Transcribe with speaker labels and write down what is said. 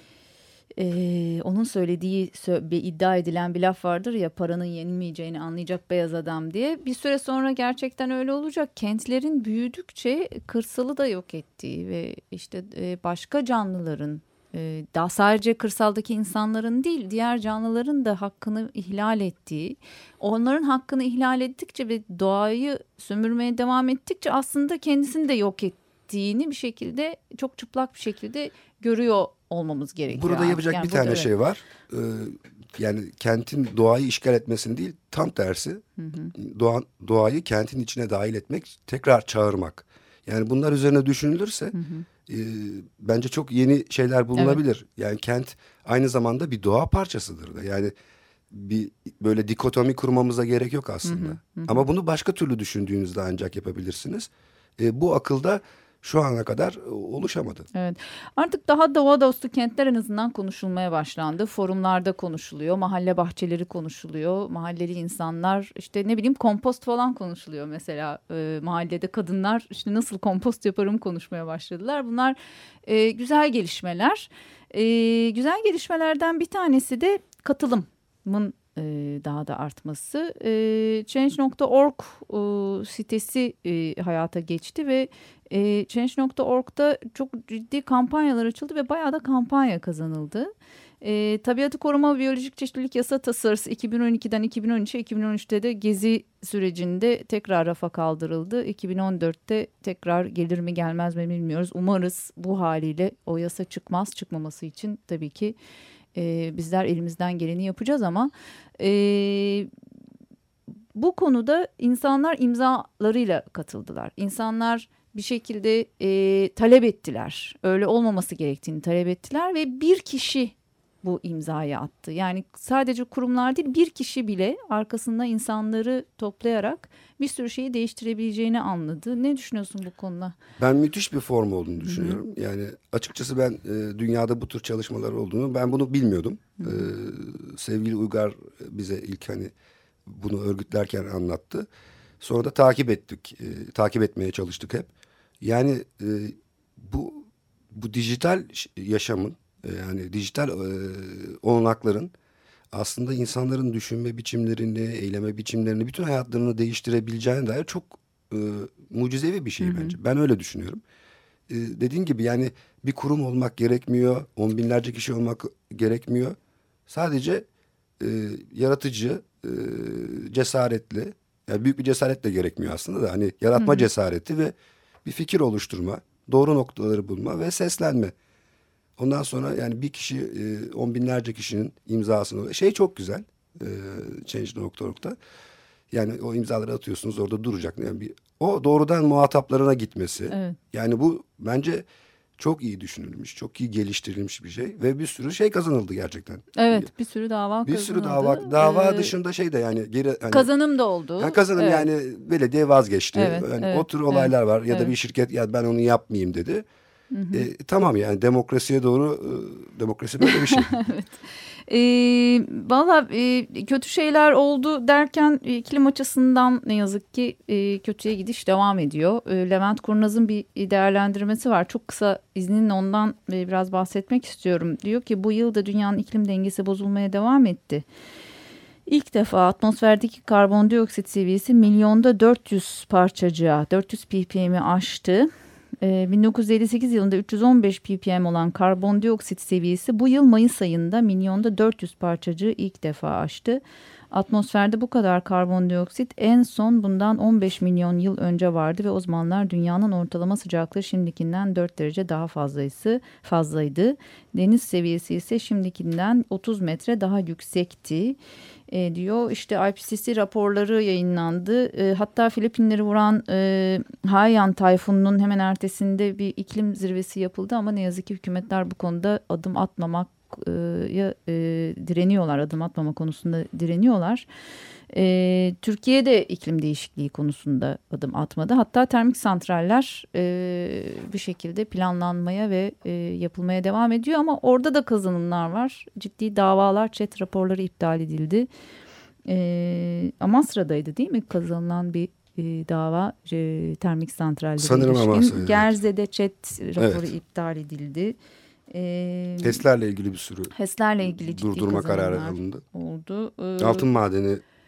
Speaker 1: e, onun söylediği bir iddia edilen bir laf vardır ya paranın yenilmeyeceğini anlayacak beyaz adam diye. Bir süre sonra gerçekten öyle olacak. Kentlerin büyüdükçe kırsalı da yok ettiği ve işte e, başka canlıların e, daha sadece kırsaldaki insanların değil diğer canlıların da hakkını ihlal ettiği onların hakkını ihlal ettikçe ve doğayı sömürmeye devam ettikçe aslında kendisini de yok ettiğini bir şekilde çok çıplak bir şekilde görüyor olmamız gerekiyor.
Speaker 2: Burada yapacak yani bir tane şey var. Ee, yani kentin doğayı işgal etmesini değil tam tersi hı hı. Doğa, doğayı kentin içine dahil etmek tekrar çağırmak. Yani bunlar üzerine düşünülürse hı hı e, bence çok yeni şeyler bulunabilir. Evet. Yani kent aynı zamanda bir doğa parçasıdır da. Yani bir böyle dikotomi kurmamıza gerek yok aslında. Hı hı hı. Ama bunu başka türlü düşündüğünüzde ancak yapabilirsiniz. E, bu akılda şu ana kadar e, oluşamadı.
Speaker 1: Evet. Artık daha doğa dostu kentler en azından konuşulmaya başlandı. Forumlarda konuşuluyor, mahalle bahçeleri konuşuluyor, mahalleli insanlar işte ne bileyim kompost falan konuşuluyor mesela e, mahallede kadınlar işte nasıl kompost yaparım konuşmaya başladılar. Bunlar e, güzel gelişmeler. E, güzel gelişmelerden bir tanesi de katılımın e, daha da artması. E, Change.org e, sitesi e, hayata geçti ve e, Change.org'da çok ciddi kampanyalar açıldı ve bayağı da kampanya kazanıldı. E, Tabiatı Koruma Biyolojik Çeşitlilik Yasa Tasarısı 2012'den 2013'e 2013'te de gezi sürecinde tekrar rafa kaldırıldı. 2014'te tekrar gelir mi gelmez mi bilmiyoruz. Umarız bu haliyle o yasa çıkmaz çıkmaması için tabii ki e, bizler elimizden geleni yapacağız ama e, bu konuda insanlar imzalarıyla katıldılar. İnsanlar bir şekilde e, talep ettiler. Öyle olmaması gerektiğini talep ettiler ve bir kişi bu imzayı attı. Yani sadece kurumlar değil bir kişi bile arkasında insanları toplayarak bir sürü şeyi değiştirebileceğini anladı. Ne düşünüyorsun bu konuda?
Speaker 2: Ben müthiş bir form olduğunu düşünüyorum. Hı -hı. Yani açıkçası ben e, dünyada bu tür çalışmalar olduğunu ben bunu bilmiyordum. Hı -hı. E, sevgili Uygar bize ilk hani bunu örgütlerken anlattı. Sonra da takip ettik. E, takip etmeye çalıştık hep. Yani e, bu bu dijital yaşamın yani dijital e, olanakların aslında insanların düşünme biçimlerini, eyleme biçimlerini, bütün hayatlarını değiştirebileceğine dair çok e, mucizevi bir şey hı hı. bence. Ben öyle düşünüyorum. E, dediğin gibi yani bir kurum olmak gerekmiyor. On binlerce kişi olmak gerekmiyor. Sadece e, yaratıcı, e, cesaretli, yani büyük bir cesaret de gerekmiyor aslında da hani yaratma hı hı. cesareti ve bir fikir oluşturma, doğru noktaları bulma ve seslenme. Ondan sonra yani bir kişi e, on binlerce kişinin imzasını şey çok güzel e, Change.org'da. Yani o imzaları atıyorsunuz orada duracak. Yani bir, o doğrudan muhataplarına gitmesi. Evet. Yani bu bence çok iyi düşünülmüş, çok iyi geliştirilmiş bir şey ve bir sürü şey kazanıldı gerçekten.
Speaker 1: Evet, bir sürü dava
Speaker 2: bir
Speaker 1: kazanıldı.
Speaker 2: Bir sürü dava dava ee, dışında şey de yani geri hani,
Speaker 1: kazanım da oldu.
Speaker 2: Yani kazanım evet. yani belediye vazgeçti. Evet, yani evet, o tür olaylar evet, var ya evet. da bir şirket ya ben onu yapmayayım dedi. Hı. E, tamam yani demokrasiye doğru e, demokrasi böyle bir şey.
Speaker 1: evet. E, Valla e, kötü şeyler oldu derken iklim açısından ne yazık ki e, kötüye gidiş devam ediyor. E, Levent Kurnaz'ın bir değerlendirmesi var. Çok kısa izninle ondan e, biraz bahsetmek istiyorum. Diyor ki bu yılda dünyanın iklim dengesi bozulmaya devam etti. İlk defa atmosferdeki karbondioksit seviyesi milyonda 400 parçacığa, 400 ppm'i aştı. 1958 ee, yılında 315 ppm olan karbondioksit seviyesi bu yıl Mayıs ayında milyonda 400 parçacığı ilk defa aştı. Atmosferde bu kadar karbondioksit en son bundan 15 milyon yıl önce vardı ve o zamanlar dünyanın ortalama sıcaklığı şimdikinden 4 derece daha fazlaydı. fazlaydı. Deniz seviyesi ise şimdikinden 30 metre daha yüksekti e, diyor. İşte IPCC raporları yayınlandı. E, hatta Filipinleri vuran e, Haiyan tayfununun hemen ertesinde bir iklim zirvesi yapıldı ama ne yazık ki hükümetler bu konuda adım atmamak ya e, direniyorlar adım atmama konusunda direniyorlar. E, Türkiye de iklim değişikliği konusunda adım atmadı. Hatta termik santraller e, bir şekilde planlanmaya ve e, yapılmaya devam ediyor ama orada da kazanımlar var. Ciddi davalar, çet raporları iptal edildi. E, Amasra'daydı değil mi kazanılan bir e, dava e, termik santralleri
Speaker 2: Sanırım Amasra'ydı.
Speaker 1: Gerze'de çet raporu evet. iptal edildi.
Speaker 2: E, HES'lerle ilgili bir sürü
Speaker 1: HES'lerle ilgili ciddi
Speaker 2: durdurma kararı alındı.
Speaker 1: Oldu.
Speaker 2: Ee, Altın madeni